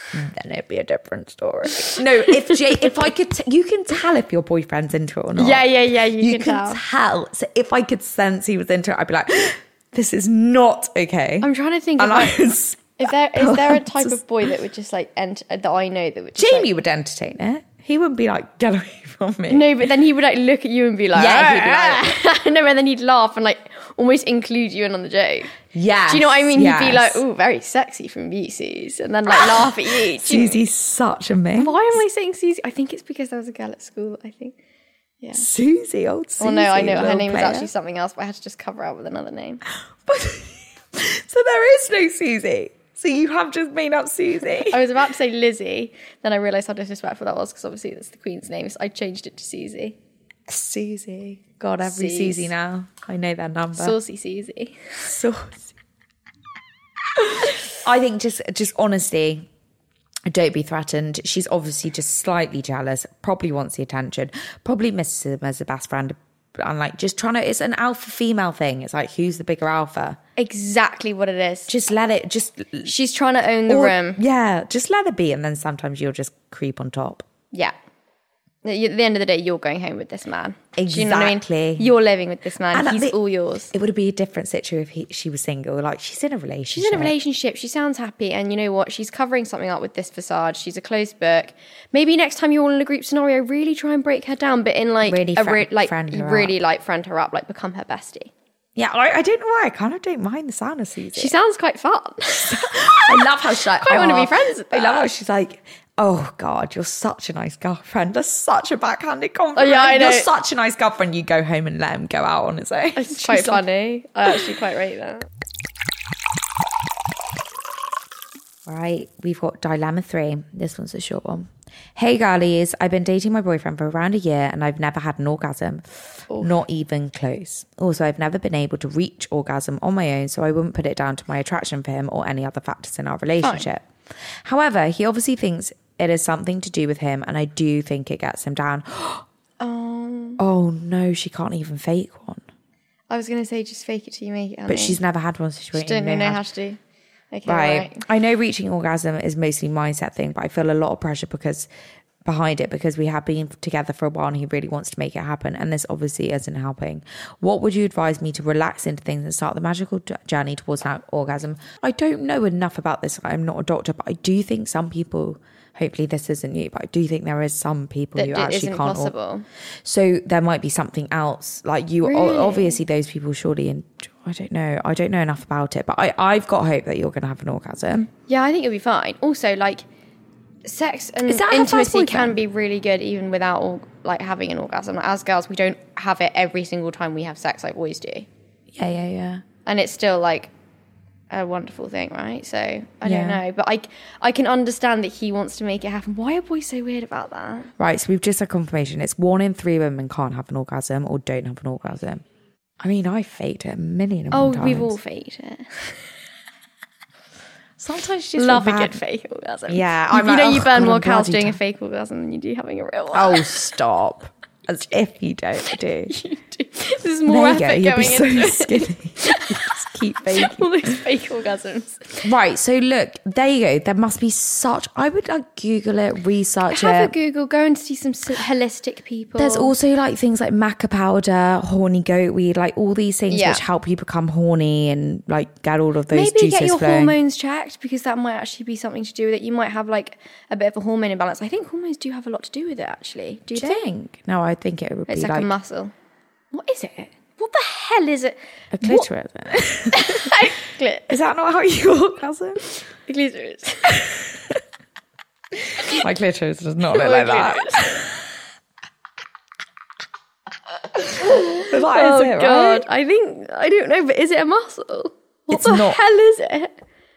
Then it'd be a different story. No, if Jay, if I could, t- you can tell if your boyfriend's into it or not. Yeah, yeah, yeah. You, Oh. You, can, can, tell. tell. So if I could sense he was into it, I'd be like, "This is not okay." I'm trying to think And if I I- was, Is there is there a type of boy that would just like enter that I know that would just, like- Jamie would entertain it. He wouldn't be like, "Get away from me." No, but then he would like look at you and be like, Yeah, he'd he'd no, and then he'd laugh and like almost include you in on the joke. Yes, Do you know what I mean? He'd be like, yes. "Oh, very sexy from Beauties," and then like laugh at you. Do you- Susie's such a man. Why am I saying Susie? I think it's because there was a girl at school. I think. Susie, old Susie. Well, no, I know her little name was player. actually something else, but I had to just cover up with another name. But so there is no Susie. So you have just made up Susie. I was about to say Lizzie, then I realised how disrespectful that was because obviously that's the Queen's name, so I changed it to Susie. Susie. God, every Suze. Susie now. I know their number. Saucy Susie. Sauce. I think just just honesty. Don't be threatened. She's obviously just slightly jealous. Probably wants the attention. Probably misses him as a best friend. And like just trying to. It's an alpha female thing. It's like who's the bigger alpha? Exactly what it is. Just let it. Just She's trying to own the or- room. Yeah, just let it be. And then sometimes you'll just creep on top. Yeah. At y- at the end of the day, you're going home with this man. Do you know what I mean? Exactly. You're living with this man. And He's the- all yours. It would be a different situation if he, she was single. Like she's in a relationship. She's in a relationship. She sounds happy. And you know what? She's covering something up with this facade. She's a closed book. Maybe next time you're all in a group scenario, really try and break her down, but in like Really a friend- like friend her really up. like friend her up, like become her bestie. Yeah, I, I don't know why. I kind of don't mind the sound of Susie. She sounds quite fun. I love how she's like. Quite wanna be "Oh." friends with I love her. how she's like. Oh God, you're such a nice girlfriend. That's such a backhanded compliment. yeah, I know. You're such a nice girlfriend. You go home and let him go out on his own. It's quite She's like, funny. I actually quite rate that. Right, we've got dilemma three. This one's a short one. Hey, girlies, I've been dating my boyfriend for around a year and I've never had an orgasm, not even close. Also, I've never been able to reach orgasm on my own, so I wouldn't put it down to my attraction for him or any other factors in our relationship. However, he obviously thinks it is something to do with him, and I do think it gets him down. oh no, she can't even fake one. Um, I was going to say just fake it till you make it. But she's never had one, so she won't don't even know know how to do. Okay, Right. right. I know reaching orgasm is mostly mindset thing, but I feel a lot of pressure because behind it because we have been together for a while and he really wants to make it happen and this obviously isn't helping. What would you advise me to relax into things and start the magical j- journey towards an orgasm? I don't know enough about this. I'm not a doctor, but I do think some people Hopefully, this isn't you, but I do think there is some people that who it actually isn't can't. or- possible. so there might be something else. Like you, o- obviously, those people surely. And I don't know. I don't know enough about it, but I, I've got hope that you're going to have an orgasm. Yeah, I think you'll be fine. Also, like, sex and Is that her first intimacy can boyfriend? be really good even without or, like having an orgasm. Like, as girls, we don't have it every single time we have sex. I always do, Yeah, yeah, yeah. and it's still like a wonderful thing, right? So I don't Yeah. know, but I I can understand that he wants to make it happen. Why are boys so weird about that? Right. So we've just had confirmation. It's one in three women can't have an orgasm or don't have an orgasm. I mean, I faked it a million and Oh, one times. we've all faked it. Sometimes you just Love feel a bad. good fake orgasm. Yeah, you, I'm you like, know you "Oh, burn God, more I'm cows bloody doing a tired." fake orgasm than you do having a real one. Oh, stop. As if you don't do. this is more effort there you go. You'll be going so into it. skinny. You just keep faking. all those fake orgasms. Right, so look, there you go. There must be such. I would like Google it, research Have it. a Google. Go and see some s- holistic people. There's also like things like maca powder, horny goat weed, like all these things Yeah. which help you become horny and like get all of those maybe juices get your flowing. hormones checked because that might actually be something to do with it. You might have like a bit of a hormone imbalance. I think hormones do have a lot to do with it. Actually, do, Do you they? think? No, I think it would be It's like, like, a muscle. What is it? What the hell is it? a clitoris. Clit- Is that not how you orgasm? the clitoris. My clitoris does not look My like that. But that is oh it, right? god! I think I don't know, but is it a muscle? What It's the not. hell is it?